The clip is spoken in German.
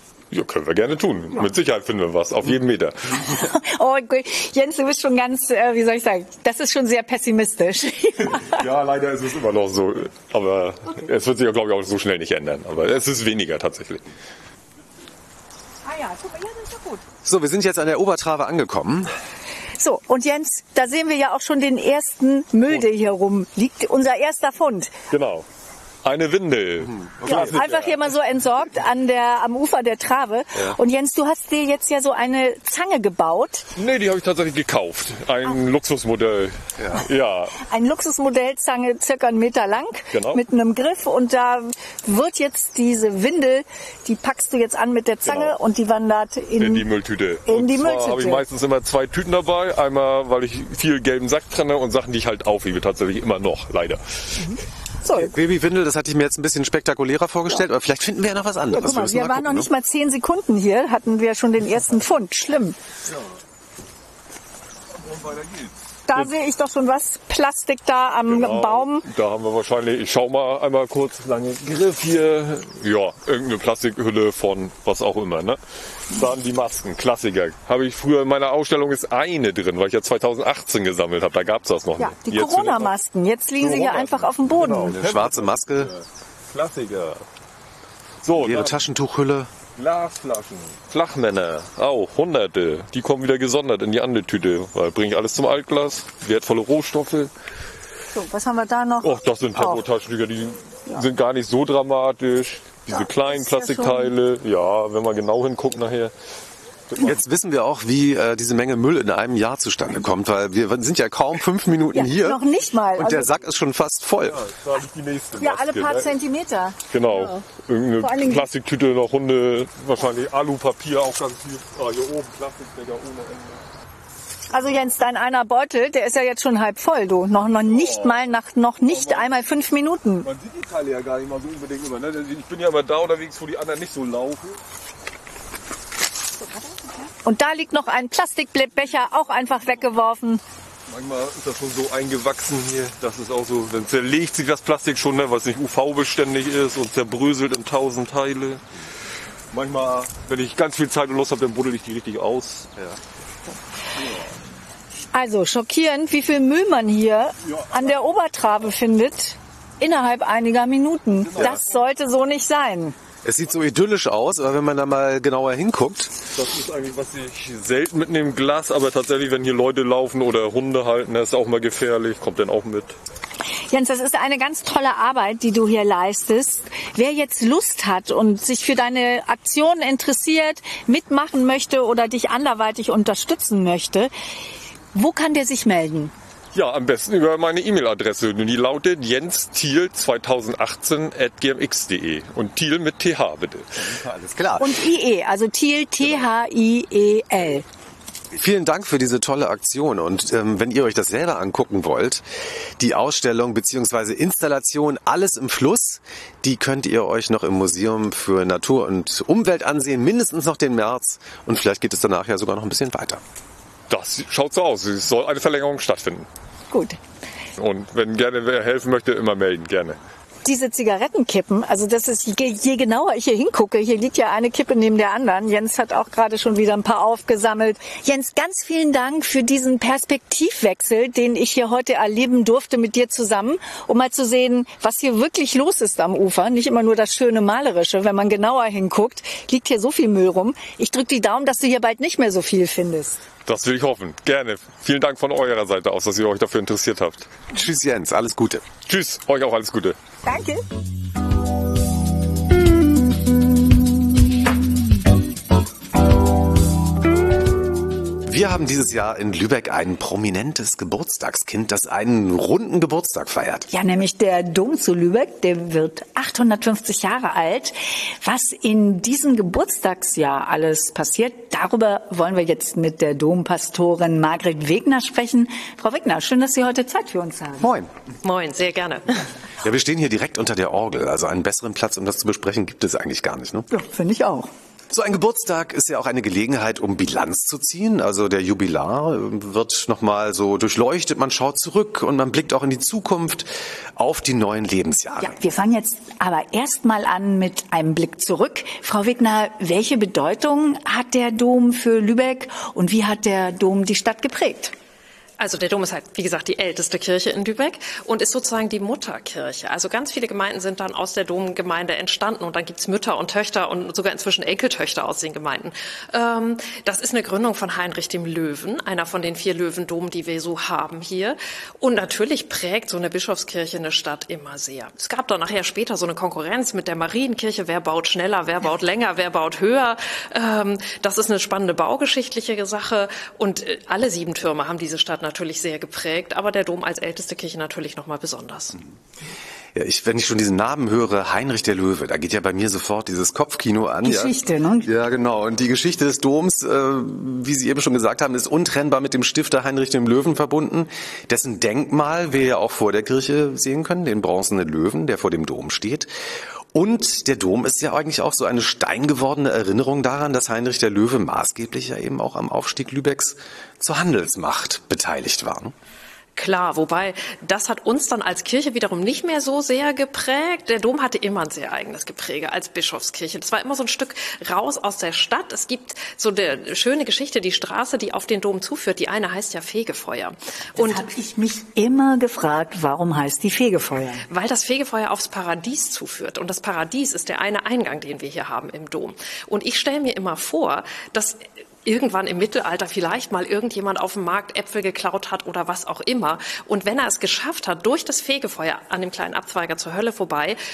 Ja, können wir gerne tun. Ja. Mit Sicherheit finden wir was, auf jeden Meter. oh, Jens, du bist schon ganz, äh, wie soll ich sagen, das ist schon sehr pessimistisch. ja, leider ist es immer noch so. Aber okay. es wird sich ja, glaube ich, auch so schnell nicht ändern. Aber es ist weniger tatsächlich. Ah ja, super, ja, das ist ja gut. So, wir sind jetzt an der Obertrave angekommen. So, und Jens, da sehen wir ja auch schon den ersten Müll, der hier rumliegt. Unser erster Fund. Genau. Eine Windel. Mhm. Ja, einfach hier mal so entsorgt an der, am Ufer der Trave. Ja. Und Jens, du hast dir jetzt ja so eine Zange gebaut. Nee, die habe ich tatsächlich gekauft. Ein ah. Luxusmodell. Ja. ja. Ein Luxusmodell, Zange circa einen Meter lang. Genau. Mit einem Griff. Und da wird jetzt diese Windel, die packst du jetzt an mit der Zange genau. und die wandert in, in die Mülltüte. In und die Mülltüte. habe ich meistens immer zwei Tüten dabei. Einmal, weil ich viel gelben Sack trenne und Sachen, die ich halt aufhebe. Tatsächlich immer noch, leider. Mhm. So. Babywindel, das hatte ich mir jetzt ein bisschen spektakulärer vorgestellt, ja. aber vielleicht finden wir ja noch was anderes. Ja, mal, wir, waren gucken, noch nicht ne? mal zehn Sekunden hier, hatten wir schon den ersten Fund. Schlimm. Ja. Und weiter geht's. Da sehe ich doch schon was. Plastik da am genau, Baum. Da haben wir wahrscheinlich, ich schau mal einmal kurz, lange Griff hier. Ja, irgendeine Plastikhülle von was auch immer. Ne? Dann die Masken, Klassiker. Habe ich früher in meiner Ausstellung ist eine drin, weil ich ja 2018 gesammelt habe. Da gab es das noch ja, nicht. Die Corona-Masken. Jetzt liegen sie hier einfach auf dem Boden. Genau, eine schwarze Maske. Klassiker. So, ihre Taschentuchhülle. Glasflaschen, Flachmänner, auch hunderte. Die kommen wieder gesondert in die andere Tüte, weil bringe ich alles zum Altglas, wertvolle Rohstoffe. So, was haben wir da noch? Och, das sind Tempotaschentücher, die ja. sind gar nicht so dramatisch. Diese ja, kleinen Plastikteile, ja, ja, wenn man genau hinguckt nachher, Jetzt wissen wir auch, wie äh, diese Menge Müll in einem Jahr zustande kommt, weil wir sind ja kaum fünf Minuten ja, hier. Noch nicht mal. Und also der Sack ist schon fast voll. Ja, da die nächste ja alle paar ne? Zentimeter. Genau. Ja. Irgendeine Plastiktüte, noch Hunde, wahrscheinlich Alupapier, auch ganz viel. Ah, hier oben Plastikbecher ohne Ende. Also Jens, dein einer Beutel, der ist ja jetzt schon halb voll, du. Noch, noch nicht oh. mal nach noch nicht man, einmal fünf Minuten. Man sieht die Teile ja gar nicht mal so unbedingt immer. Ne? Ich bin ja immer da unterwegs, wo die anderen nicht so laufen. Und da liegt noch ein Plastikbecher, auch einfach weggeworfen. Manchmal ist das schon so eingewachsen hier. Das ist auch so, dann zerlegt sich das Plastik schon, ne, weil es nicht UV-beständig ist und zerbröselt in tausend Teile. Manchmal, wenn ich ganz viel Zeit und Lust habe, dann buddel ich die richtig aus. Ja. Also schockierend, wie viel Müll man hier an der Obertrabe findet innerhalb einiger Minuten. Das sollte so nicht sein. Es sieht so idyllisch aus, aber wenn man da mal genauer hinguckt. Das ist eigentlich, was ich selten mitnehme, Glas, aber tatsächlich, wenn hier Leute laufen oder Hunde halten, das ist auch mal gefährlich, kommt dann auch mit. Jens, das ist eine ganz tolle Arbeit, die du hier leistest. Wer jetzt Lust hat und sich für deine Aktion interessiert, mitmachen möchte oder dich anderweitig unterstützen möchte, wo kann der sich melden? Ja, am besten über meine E-Mail-Adresse. Die lautet jenstiel2018 at gmx.de. Und Thiel mit TH, bitte. Alles klar. Und IE, also Thiel, T-H-I-E-L. Vielen Dank für diese tolle Aktion. Und ähm, wenn ihr euch das selber angucken wollt, die Ausstellung bzw. Installation Alles im Fluss, die könnt ihr euch noch im Museum für Natur und Umwelt ansehen, mindestens noch den März. Und vielleicht geht es danach ja sogar noch ein bisschen weiter. Das schaut so aus. Es soll eine Verlängerung stattfinden. Gut. Und wenn gerne wer helfen möchte, immer melden, gerne. Diese Zigarettenkippen, also das ist, je, je genauer ich hier hingucke, hier liegt ja eine Kippe neben der anderen. Jens hat auch gerade schon wieder ein paar aufgesammelt. Jens, ganz vielen Dank für diesen Perspektivwechsel, den ich hier heute erleben durfte mit dir zusammen, um mal zu sehen, was hier wirklich los ist am Ufer. Nicht immer nur das schöne Malerische. Wenn man genauer hinguckt, liegt hier so viel Müll rum. Ich drücke die Daumen, dass du hier bald nicht mehr so viel findest. Das will ich hoffen. Gerne. Vielen Dank von eurer Seite aus, dass ihr euch dafür interessiert habt. Tschüss Jens, alles Gute. Tschüss, euch auch alles Gute. Danke. Wir haben dieses Jahr in Lübeck ein prominentes Geburtstagskind, das einen runden Geburtstag feiert. Ja, nämlich der Dom zu Lübeck, der wird 850 Jahre alt. Was in diesem Geburtstagsjahr alles passiert, darüber wollen wir jetzt mit der Dompastorin Margret Wegner sprechen. Frau Wegner, schön, dass Sie heute Zeit für uns haben. Moin. Moin, sehr gerne. Ja, wir stehen hier direkt unter der Orgel. Also einen besseren Platz, um das zu besprechen, gibt es eigentlich gar nicht. Ne? Ja, finde ich auch. So ein Geburtstag ist ja auch eine Gelegenheit, um Bilanz zu ziehen. Also der Jubilar wird nochmal so durchleuchtet, man schaut zurück und man blickt auch in die Zukunft auf die neuen Lebensjahre. Ja, wir fangen jetzt aber erstmal an mit einem Blick zurück. Frau Wigner, welche Bedeutung hat der Dom für Lübeck und wie hat der Dom die Stadt geprägt? Also der Dom ist halt, wie gesagt, die älteste Kirche in Lübeck und ist sozusagen die Mutterkirche. Also ganz viele Gemeinden sind dann aus der Domgemeinde entstanden und dann gibt's Mütter und Töchter und sogar inzwischen Enkeltöchter aus den Gemeinden. Ähm, das ist eine Gründung von Heinrich dem Löwen, einer von den vier Löwendomen, die wir so haben hier. Und natürlich prägt so eine Bischofskirche eine Stadt immer sehr. Es gab dann nachher später so eine Konkurrenz mit der Marienkirche. Wer baut schneller, wer baut länger, wer baut höher? Ähm, das ist eine spannende baugeschichtliche Sache und äh, alle sieben Türme haben diese Stadt natürlich sehr geprägt, aber der Dom als älteste Kirche natürlich noch mal besonders. Ja, ich, wenn ich schon diesen Namen höre, Heinrich der Löwe, da geht ja bei mir sofort dieses Kopfkino an. Geschichte, ja. ne? Ja, genau. Und die Geschichte des Doms, äh, wie Sie eben schon gesagt haben, ist untrennbar mit dem Stifter Heinrich dem Löwen verbunden, dessen Denkmal wir ja auch vor der Kirche sehen können, den bronzenen Löwen, der vor dem Dom steht. Und der Dom ist ja eigentlich auch so eine steingewordene Erinnerung daran, dass Heinrich der Löwe maßgeblich ja eben auch am Aufstieg Lübecks zur Handelsmacht beteiligt war. Klar, wobei das hat uns dann als Kirche wiederum nicht mehr so sehr geprägt. Der Dom hatte immer ein sehr eigenes Gepräge als Bischofskirche. Das war immer so ein Stück raus aus der Stadt. Es gibt so eine schöne Geschichte, die Straße, die auf den Dom zuführt. Die eine heißt ja Fegefeuer. Und habe ich mich immer gefragt, warum heißt die Fegefeuer? Weil das Fegefeuer aufs Paradies zuführt. Und das Paradies ist der eine Eingang, den wir hier haben im Dom. Und ich stelle mir immer vor, dass irgendwann im Mittelalter vielleicht mal irgendjemand auf dem Markt Äpfel geklaut hat oder was auch immer. Und wenn er es geschafft hat, durch das Fegefeuer an dem kleinen Abzweiger zur Hölle vorbei,